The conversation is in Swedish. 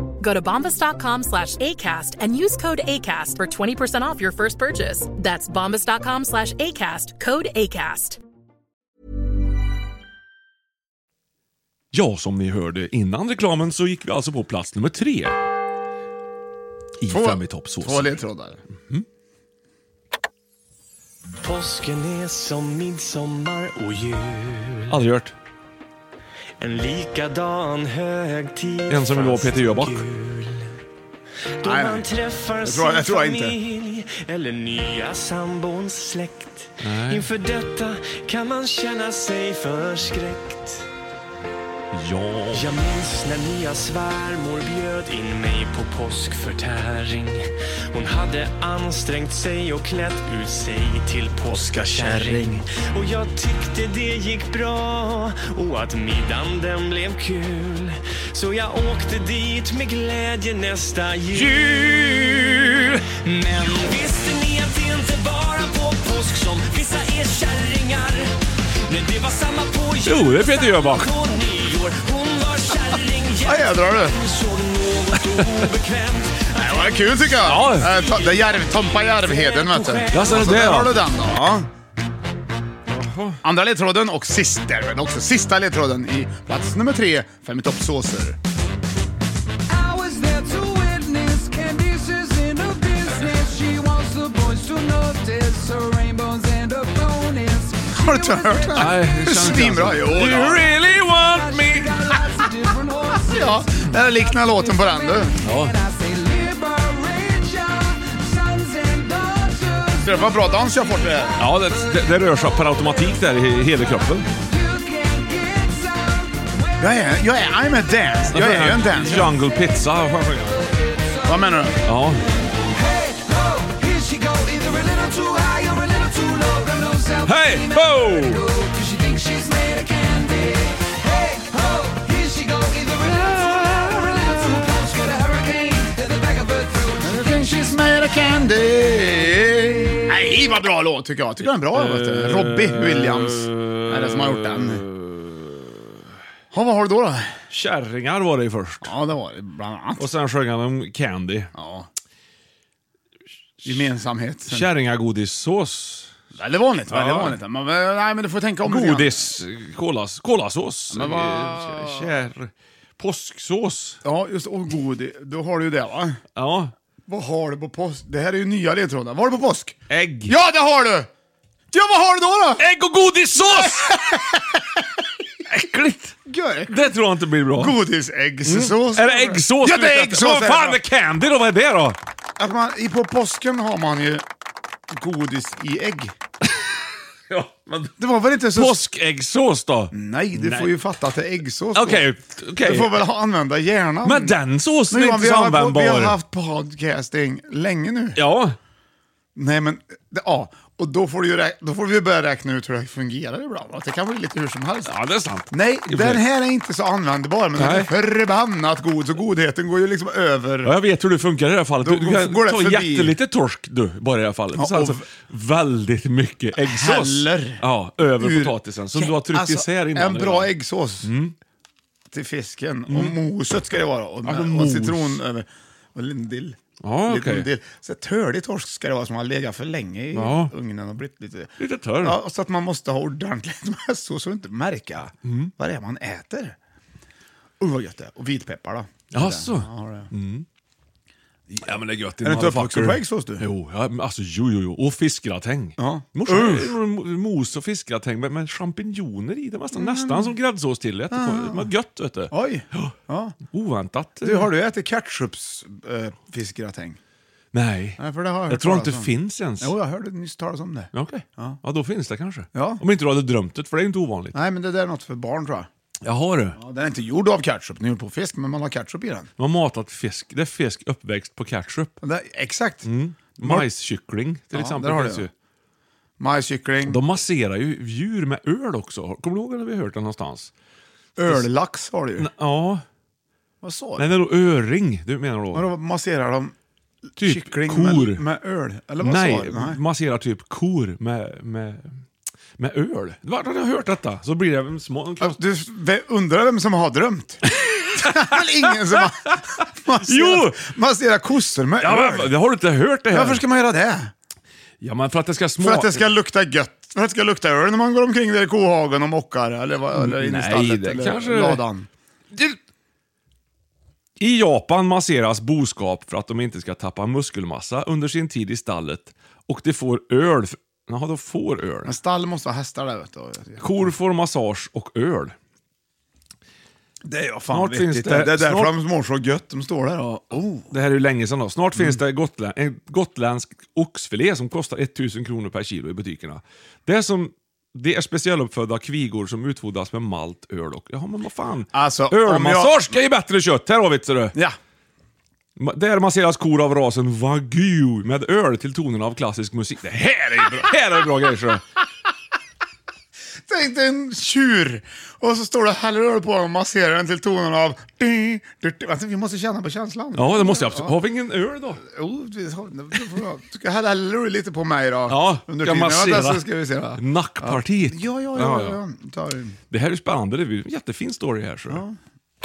Go to bombas.com slash ACAST and use code ACAST for 20% off your first purchase. That's bombas.com slash ACAST, code ACAST. Ja, som ni hörde innan reklamen så gick vi alltså på plats nummer tre. I Två- Fem i topp-såsen. Två ledtrådar. Påsken är som midsommar och jul Aldrig hört. En likadan högtid En som vill vara fast Peter Jöback. Då Nej, man nej. träffar Jag tror- jag sin tror inte. familj Eller nya sambons släkt Nej. Inför detta kan man känna sig förskräckt Ja. Jag minns när nya svärmor bjöd in mig på påskförtäring Hon hade ansträngt sig och klätt ut sig till påskakärring Och jag tyckte det gick bra och att middagen den blev kul Så jag åkte dit med glädje nästa jul Men visste ni att det inte bara på påsk som vissa är kärringar? Nej, det var samma på jul Jo, det är Peter Jöback. på nyår. Hon var kärring Ja, jädrar du. Hon såg något obekvämt Det var kul tycker jag. Eh, ta- det är järv, Tompa Järvheden vet du. Ja, så är det Så det, där ja. har du den då. Ja. Andra ledtråden och sist där är den också. Sista ledtråden i plats nummer tre, Fem i topp-såser. I was there to witness Candice is in the business. She wants the boys to notice her rainbows and her bonus. Har du inte hört den? Nej, det känns Svinbra. inte Jo alls. då. You really want me? ja, det liknar låten på den du. Ja. Det var bra dans jag fått eh? det här. Ja, det, det, det rör sig per automatik där i hela kroppen. Jag är, jag är, I'm a dance. Jag är ju en dance. Jungle pizza. Vad menar du? Ja. Hey, ho! She's made of candy. Nej, vad bra låt tycker jag. Tycker den är bra. vet du. Robbie Williams eh, är det som har gjort den. Ja, vad har du då? då? Kärringar var det ju först. Ja, det var det bland annat. Och sen sjöng han om Candy. Ja. Gemensamhet. Kärringagodissås. Väldigt vanligt. Väldigt Ja. vanligt. Men, nej, men du får tänka om lite grann. Godis. Kolas, kolasås. Men vad- Eh, Kär... Påsksås. Ja, just och godis. Då har du ju det va? Ja. Vad har du på påsk? Det här är ju nya ledtrådar. Vad har du på påsk? Ägg. Ja, det har du! Ja, vad har du då då? Ägg och godissås! Äckligt! Gör- Det tror jag inte blir bra. Godisäggsås. Mm. Är det äggsås? Ja, du det är letar efter? äggsås! Vad fan är candy då? Vad är det då? Att man, i- På påsken har man ju godis i ägg. Ja, men... Det var väl inte så... Påskäggsås då? Nej, du Nej. får ju fatta att det är äggsås då. Okej, okej. Mm. Du får väl ha- använda hjärnan. Men den såsen Men är Johan, inte vi så har, användbar. vi har haft podcasting länge nu. Ja. Nej, men... Det, ja, och då får, du ju räk- då får vi ju börja räkna ut hur det fungerar ibland. va? Det kan bli lite hur som helst. ja, det är sant. Nej, I och för den sig. här är inte så användbar, men den är Nej. förbannat god, så godheten går ju liksom över. Ja, jag vet hur det funkar i det här fallet. Då Du, du kan går det ta förbi. jättelite torsk du, bara i det här fallet. Ja, Sen så och- väldigt mycket äggsås. Häller. Ja, över Ur- potatisen. Som du har tryckt Alltså, isär innan. En bra redan. äggsås till fisken. Och moset ska det vara. Och, Mm. Ja, och mos. citron över. Och lindill. Ja, Lite okej. lindill. Så törlig torsk ska det vara som har legat för länge i Ja. ugnen och blivit lite... Lite törr. Ja, och så att man måste ha ordentligt med sås så att inte märka Mm. vad det är man äter. Usch vad gött det är. Och vitpeppar då. Jaså? Mm. Ja, det. Ja, men det är gött. din Är du inte motherfucker. uppvuxen på äggsås, du? Jo, ja, men alltså jo, jo, jo. Och fiskgratäng. Ja. Morsan gjorde mos och fiskgratäng med, med champinjoner i. Det var nästan, nästan som gräddsås till. det. Det var gött, vet du. Mm. Ah. Oj! Ja. Oväntat. Du, har du ätit ketchups äh, fiskgratäng? Nej. Nej, för det har jag hört jag tror talas inte det om. finns ens. Jo, jag hörde nyss talas om det. Ja, Okej. Ja. Ja. då finns det kanske. Ja. Om inte du hade drömt det, för det är ju inte ovanligt. Nej, men det där är något för barn tror jag. Jaha du. Ja, den är inte gjord av ketchup, den är gjord på fisk, men man har ketchup i den. De har matat fisk. Det är fisk uppväxt på ketchup. Men det- exakt. Mm. Majskyckling till Ja, exempel. där har finns du ju. det. Majskyckling, De masserar ju djur med öl också. Kommer du ihåg att vi har hört det någonstans? öllax har du ju. Ja. Vad sa du? Nej, det är nog öring du menar då? Vadå, masserar de typ kyckling kor. Med, med öl? Eller vad sa Nej, du? Nej. masserar typ kor med, med, med öl. Var har du hört detta? Så blir det en små... En Ja, Du ve- undrar vem som har drömt? det är väl ingen som har masserat, Jo! masserat kossor med ja, öl? men, har du inte hört det här? Varför ska man göra det? Ja, men för att det ska smaka... För att det ska lukta gött. För att det ska lukta öl när man går omkring där i kohagen och mockar eller, vad- eller inne i Nej, stallet det eller kanske- ladan. I Japan masseras boskap för att de inte ska tappa muskelmassa under sin tid i stallet. Och de får öl. för- Jaha, de får öl. Men stall måste ha hästar där vet du. Kor får massage och öl. Det är jag fan Snart snart finns det, det- det är därför snart- de mår så gött. De står där och... Oh. Det här är ju länge sedan då. Snart finns Mm. det gotlä en gotländsk oxfilé som kostar 1000 kronor per kilo i butikerna. Det är, som, det är specialuppfödda kvigor som utfodras med malt, öl och... Jaha, men vad fan. Alltså, om jag... Ölmassage är ju bättre kött! Här har vi det, ser du. Ja. Ma- Där masseras kor av rasen wagyu med öl till tonerna av klassisk musik. Det här är ju bra, här är ju bra grejer, ser du. Tänk dig en tjur och så står du och häller öl på honom och masserar den till tonen av... Vänta, vi måste känna på känslan. Ja, det måste jag absolut. Har vi ingen öl då? Jo, vi har- det får jag- Ska hälla du lite på mig då? Ja, Under ska tiden jag massera. testar ska vi se. va? Nackpartiet. Ja, ja, ja. ja, ja. Ta det. Det här är ju spännande. Det är ju en jättefin story här. Så.